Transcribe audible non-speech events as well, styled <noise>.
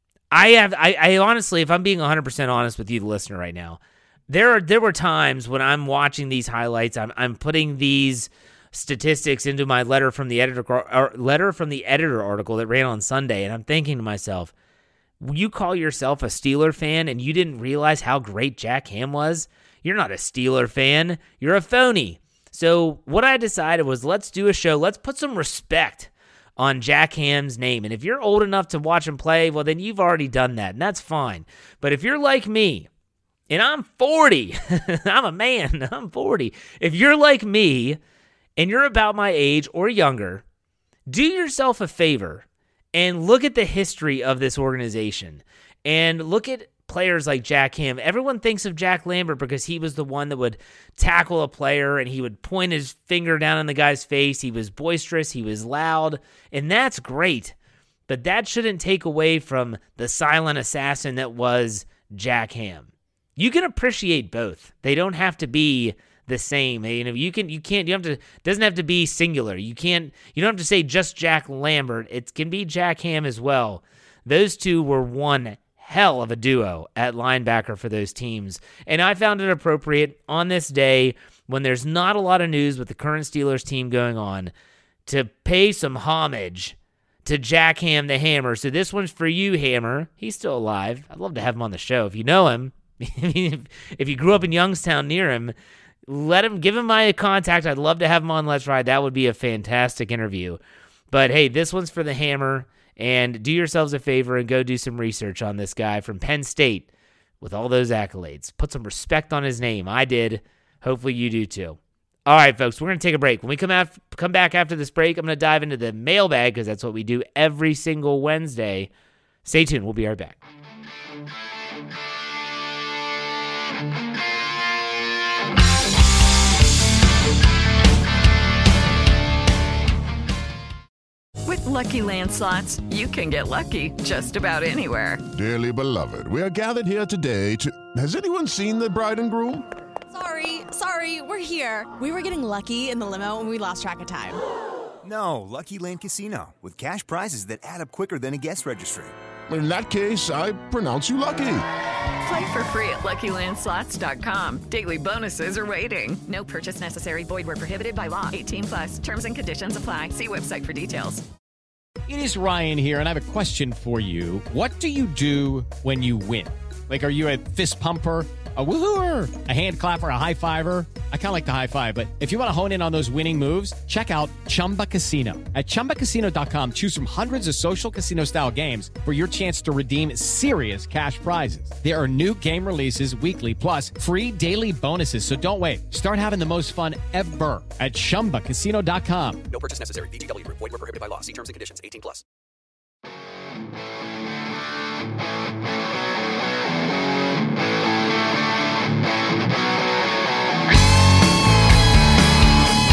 I have I, I honestly, if I'm being 100% honest with you, the listener, right now, there are there were times when I'm watching these highlights, I'm I'm putting these statistics into my letter from the editor letter from the editor article that ran on Sunday, and I'm thinking to myself, you call yourself a Steeler fan and you didn't realize how great Jack Ham was? You're not a Steeler fan. You're a phony. So what I decided was let's do a show. Let's put some respect on Jack Ham's name. And if you're old enough to watch him play, well, then you've already done that, and that's fine. But if you're like me, and I'm 40, <laughs> I'm a man, <laughs> I'm 40. If you're like me, and you're about my age or younger, do yourself a favor and look at the history of this organization and look at players like Jack Ham. Everyone thinks of Jack Lambert because he was the one that would tackle a player and he would point his finger down in the guy's face. He was boisterous, he was loud, and that's great. But that shouldn't take away from the silent assassin that was Jack Ham. You can appreciate both. They don't have to be the same. You know, you can you can't you have to doesn't have to be singular. You can't you don't have to say just Jack Lambert. It can be Jack Ham as well. Those two were one hell of a duo at linebacker for those teams. And I found it appropriate on this day when there's not a lot of news with the current Steelers team going on to pay some homage to Jack Ham the Hammer. So this one's for you, Hammer. He's still alive. I'd love to have him on the show. If you know him, <laughs> if you grew up in Johnstown near him, let him give him my contact. I'd love to have him on Let's Ride. That would be a fantastic interview. But hey, this one's for the Hammer. And do yourselves a favor and go do some research on this guy from Penn State with all those accolades. Put some respect on his name. I did. Hopefully you do too. All right, folks, we're going to take a break. When we come af- come back after this break, I'm going to dive into the mailbag because that's what we do every single Wednesday. Stay tuned. We'll be right back. With Lucky Land slots, you can get lucky just about anywhere. Dearly beloved, we are gathered here today to. Has anyone seen the bride and groom? Sorry, sorry, we're here. We were getting lucky in the limo and we lost track of time. <gasps> No, Lucky Land Casino, with cash prizes that add up quicker than a guest registry. In that case, I pronounce you lucky. Play for free at LuckyLandSlots.com. Daily bonuses are waiting. No purchase necessary. Void where prohibited by law. 18 plus. Terms and conditions apply. See website for details. It is Ryan here, and I have a question for you. What do you do when you win? Like, are you a fist pumper? A woohooer, a hand clapper, a high fiver. I kind of like the high five, but if you want to hone in on those winning moves, check out Chumba Casino. At ChumbaCasino.com, choose from hundreds of social casino style games for your chance to redeem serious cash prizes. There are new game releases weekly, plus free daily bonuses. So don't wait. Start having the most fun ever at ChumbaCasino.com. No purchase necessary. Group. Void were prohibited by law. See terms and conditions. 18 plus.